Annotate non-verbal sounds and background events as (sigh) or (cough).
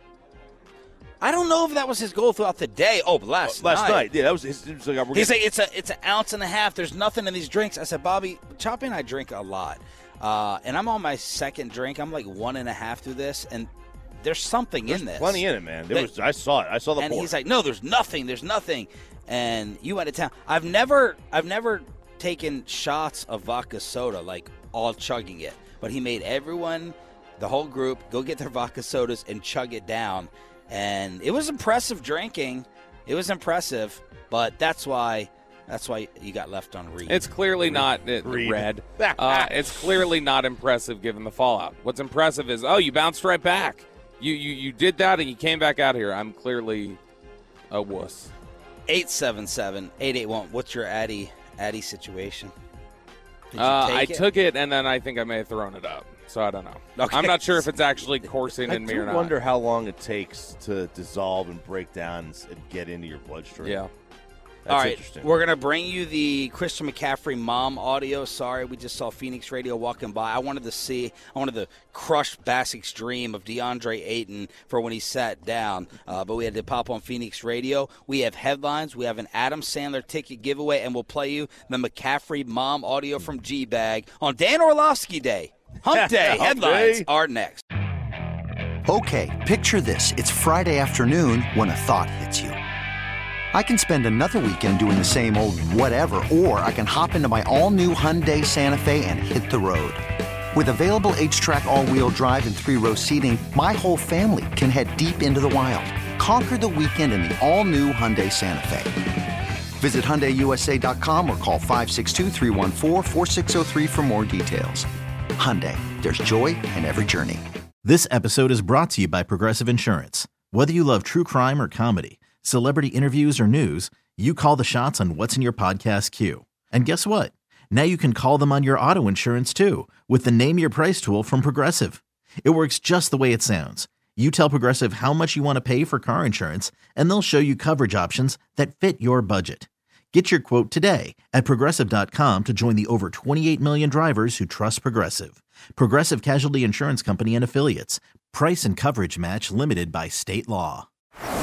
I don't know if that was his goal throughout the day. Oh, but last Last night. yeah, that was. His, it was like, we're He's getting- like, it's a it's an ounce and a half. There's nothing in these drinks. I said, Bobby, Choppy and I drink a lot, uh, and I'm on my second drink. I'm like one and a half through this, and there's something in this. plenty in it, man. It They- was. I saw it. I saw the. and pour. he's like, no, there's nothing. There's nothing. And you went to town. I've never I've never taken shots of vodka soda like all chugging it, but he made everyone, the whole group, go get their vodka sodas and chug it down, and it was impressive drinking. It was impressive, but that's why. That's why you got left on read. It's clearly not it, (laughs) Read. red. Uh, it's clearly not impressive given the fallout. What's impressive is oh, you bounced right back. You you you did that and you came back out here. I'm clearly a wuss. 877-881. What's your Addy Addy situation? Did you Uh, take I it? took it and then I think I may have thrown it up. So I don't know. Okay. I'm not sure if (laughs) it's actually coursing I in me do or not. wonder how long it takes to dissolve and break down and, s- and get into your bloodstream. Yeah. that's All right, interesting. we're gonna bring you the Christian McCaffrey mom audio. Sorry, we just saw Phoenix Radio walking by. I wanted to see, I wanted to crush Basic's dream of DeAndre Ayton for when he sat down, uh, but we had to pop on Phoenix Radio. We have headlines, we have an Adam Sandler ticket giveaway, and we'll play you the McCaffrey mom audio from G Bag on Dan Orlovsky Day. (laughs) Hump Day Hump headlines day. are next. Okay, picture this. It's Friday afternoon when a thought hits you. I can spend another weekend doing the same old whatever, or I can hop into my all new Hyundai Santa Fe and hit the road. With available H track, all wheel drive, and three row seating, my whole family can head deep into the wild. Conquer the weekend in the all new Hyundai Santa Fe. Visit oh HyundaiUSA.com or call 562 314 4603 for more details. Hyundai, there's joy in every journey. This episode is brought to you by Progressive Insurance. Whether you love true crime or comedy, celebrity interviews or news, you call the shots on what's in your podcast queue. And guess what? Now you can call them on your auto insurance too with the Name Your Price tool from Progressive. It works just the way it sounds. You tell Progressive how much you want to pay for car insurance, and they'll show you coverage options that fit your budget. Get your quote today at progressive.com to join the over 28 million drivers who trust Progressive. Progressive Casualty Insurance Company and Affiliates. Price and coverage match limited by state law.